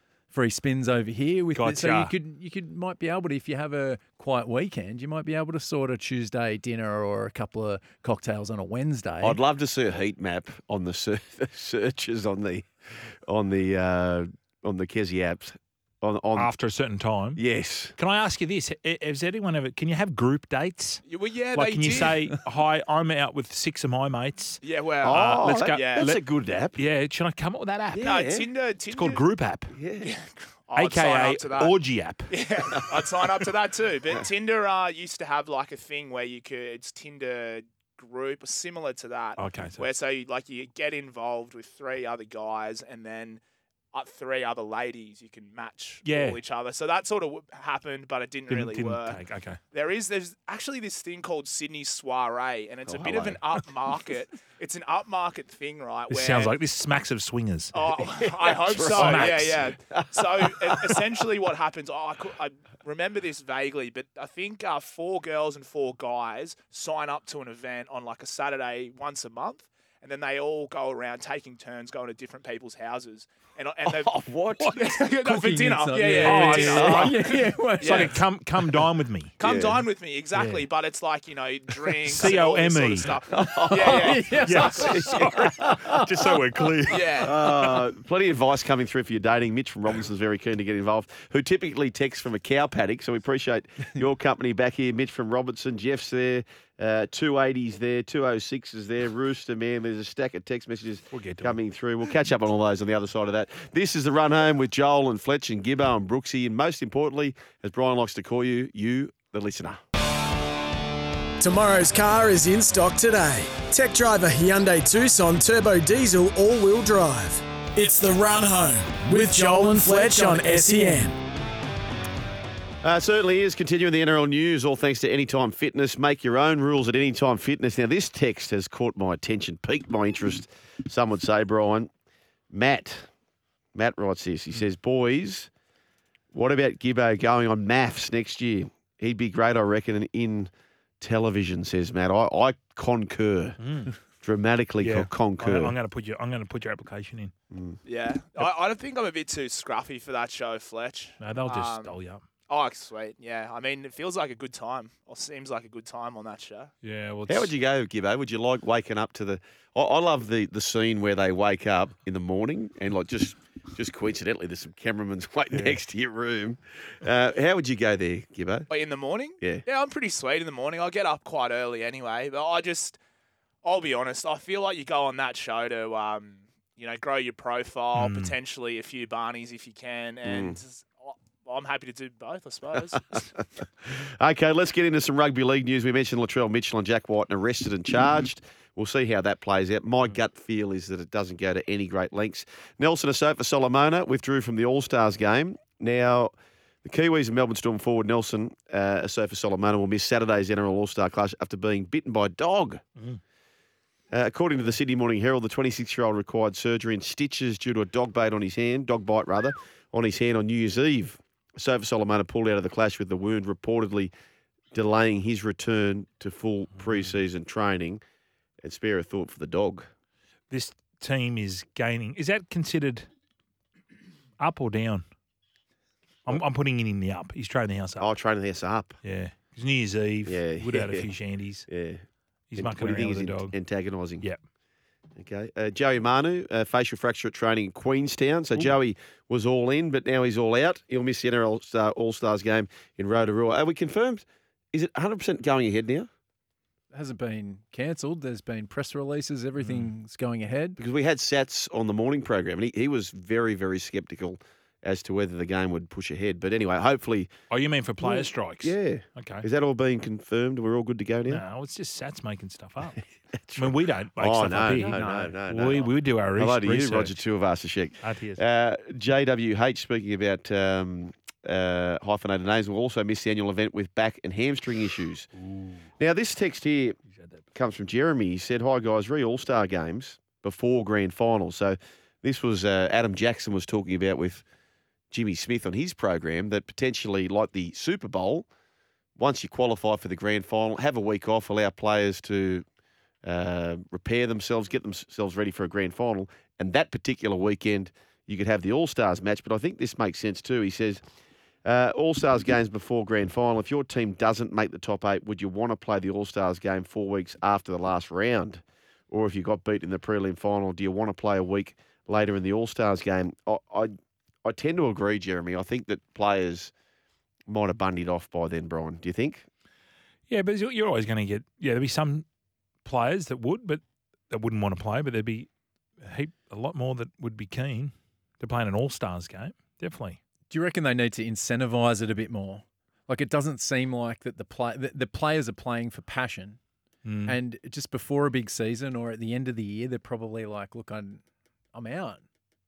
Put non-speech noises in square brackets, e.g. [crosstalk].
free spins over here with it. So you Gotcha. could you could might be able to if you have a quiet weekend, you might be able to sort a Tuesday dinner or a couple of cocktails on a Wednesday. I'd love to see a heat map on [laughs] the ser- searches on the on the uh, on the Kezi apps. On on After a certain time. yes. Can I ask you this? I- Has anyone ever, can you have group dates? Yeah, Well, yeah, Like, they can you [laughs] did. say, hi, I'm out with six of my mates? Yeah, well, oh, Ah, let's that- go- Yeah, That's let- a good app. Yeah, should I come up with that app? no, yeah. Tinder, Tinder. It's called Group App, [laughs] Yeah. I'd sign aka up to that. Orgy App. [laughs] Yeah, I'd sign up to that too. [laughs] But Tinder uh, used to have like a thing where you could it's Tinder group similar to that. Okay, so- where so you, like you get involved with three other guys and then uh, three other ladies you can match Yeah. all each other. So that sort of w- happened, but it didn't, Didn't, really didn't work. take. Okay. There is there's actually this thing called Sydney soiree, and it's a Oh, bit of an [laughs] upmarket. it's an upmarket thing, right? This where- sounds like this smacks of swingers. [laughs] Oh, I hope so. right. Yeah, yeah. So e- essentially, what happens? Oh, I, cou- I remember this vaguely, but I think uh, four girls and four guys sign up to an event on like a Saturday once a month, and then they all go around taking turns going to different people's houses, and I- and [laughs] they Oh, [laughs] what? no, for [laughs] Cooking dinner. and stuff, Yeah, yeah, yeah, yeah, for [laughs] dinner. yeah. Oh, yeah, [laughs] yeah, well, It's like a come, [laughs] come dine with me. Come Yeah. dine with me, exactly. But it's like you know, drinks, and all this sort C-O-M-E. of stuff. [laughs] [laughs] yeah, yeah, Just so we're clear. [laughs] yeah. [laughs] Uh, plenty of advice coming through for your dating. Mitch from Robinson's very keen to get involved, who typically texts from a cow paddock. So we appreciate [laughs] your company back here. Mitch from Robinson, Jeff's there, uh, 280s there, 206s there, Rooster Man. There's a stack of text messages get to coming through. We'll catch up on all those on the other side of that. This is the run home with Joel and Fletch and Gibbo and Brooksy. And most importantly, as Brian likes to call you, you, the listener. Tomorrow's car is in stock today. Tech driver Hyundai Tucson Turbo Diesel All Wheel Drive. It's the run home with Joel and Fletch on E SEN. Uh, certainly is. Continuing the NRL news, all thanks to Anytime Fitness. Make your own rules at Anytime Fitness. Now, this text has caught my attention, piqued my interest, some would say, Brian. Matt. Matt writes this. He says, Boys, what about Gibbo going on maths next year? He'd be great, I reckon, in television, says Matt. I, I concur. Dramatically co- concur. I'm, I'm going to put your I'm going to put your application in. Yeah, I, I don't think I'm a bit too scruffy for that show, Fletch. No, they'll just Um, doll you up. Oh, sweet. Yeah, I mean, it feels like a good time, or seems like a good time on that show. Yeah. Well, How would you go, Gibbo? Would you like waking up to the? I, I love the the scene where they wake up in the morning and like just just coincidentally, there's some cameramen [laughs] right next to your room. Uh, how would you go there, Gibbo? But in the morning? Yeah. Yeah, I'm pretty sweet in the morning. I get up quite early anyway, but I just, I'll be honest, I feel like you go on that show to, um, you know, grow your profile, potentially a few Barneys if you can, and I- I'm happy to do both, I suppose. Okay, let's get into some rugby league news. We mentioned Latrell Mitchell and Jack White arrested and charged. We'll see how that plays out. My gut feel is that it doesn't go to any great lengths. Nelson Asofa Solomona withdrew from the All Stars game. Now, the Kiwis and Melbourne Storm forward Nelson uh, Asofa Solomona will miss Saturday's NRL All Star clash after being bitten by a dog. Uh, according to the Sydney Morning Herald, the 26 year old required surgery and stitches due to a dog bite on his hand, dog bite rather, on his hand on New Year's Eve. Sofa Solomona pulled out of the clash with the wound reportedly delaying his return to full Mm. preseason training. And spare a thought for the dog. this team is gaining? Is that considered up or down? I'm, I'm putting it in the up. He's trading the house up. Oh, training this up. Yeah. It's New Year's Eve. Yeah, Would have had yeah. a few shandies. Yeah. He's And mucking what do you around think with is a ant- dog. Antagonising. Yep. Okay. Uh, Joey Manu, uh, facial fracture at training in Queenstown. So Joey was all in, but now he's all out. He'll miss the NRL Star- All Stars game in Rotorua. Are we confirmed? Is it 100% going ahead now? hasn't been cancelled. There's been press releases. Everything's going ahead. Because we had Sats on the morning program, and he, he was very, very sceptical as to whether the game would push ahead. But anyway, hopefully, Oh, you mean for player strikes? yeah. Okay. Is that all being confirmed? We're all good to go now? No, it's just Sats making stuff [laughs] up. I mean, we don't make Oh, stuff up no, here. no, no, no, no. We, we do our research. Hello to you, Roger Tuivasa-Sheck. RTS. Uh, JWH, speaking about um, uh, hyphenated names, will also miss the annual event with back and hamstring issues. Now, this text here comes from Jeremy. He said, Hi, guys, re All Star games before grand finals. So, this was uh, Adam Jackson was talking about with Jimmy Smith on his program that potentially, like the Super Bowl, once you qualify for the grand final, have a week off, allow players to uh, repair themselves, get themselves ready for a grand final. And that particular weekend, you could have the All Stars match. But I think this makes sense too. He says, uh, All Stars games before grand final. If your team doesn't make the top eight, would you want to play the All Stars game four weeks after the last round? Or if you got beat in the prelim final, do you want to play a week later in the All Stars game? I, I, I tend to agree, Jeremy. I think that players might have bundied off by then, Brian. Do you think? Yeah, but you're you're always going to get. Yeah, there'll be some players that would, but that wouldn't want to play. But there'd be a heap, a lot more that would be keen to play in an All Stars game. Definitely. Do you reckon they need to incentivise it a bit more? Like it doesn't seem like that the play the, the players are playing for passion, Mm. and just before a big season or at the end of the year, they're probably like, "Look, I'm, I'm out."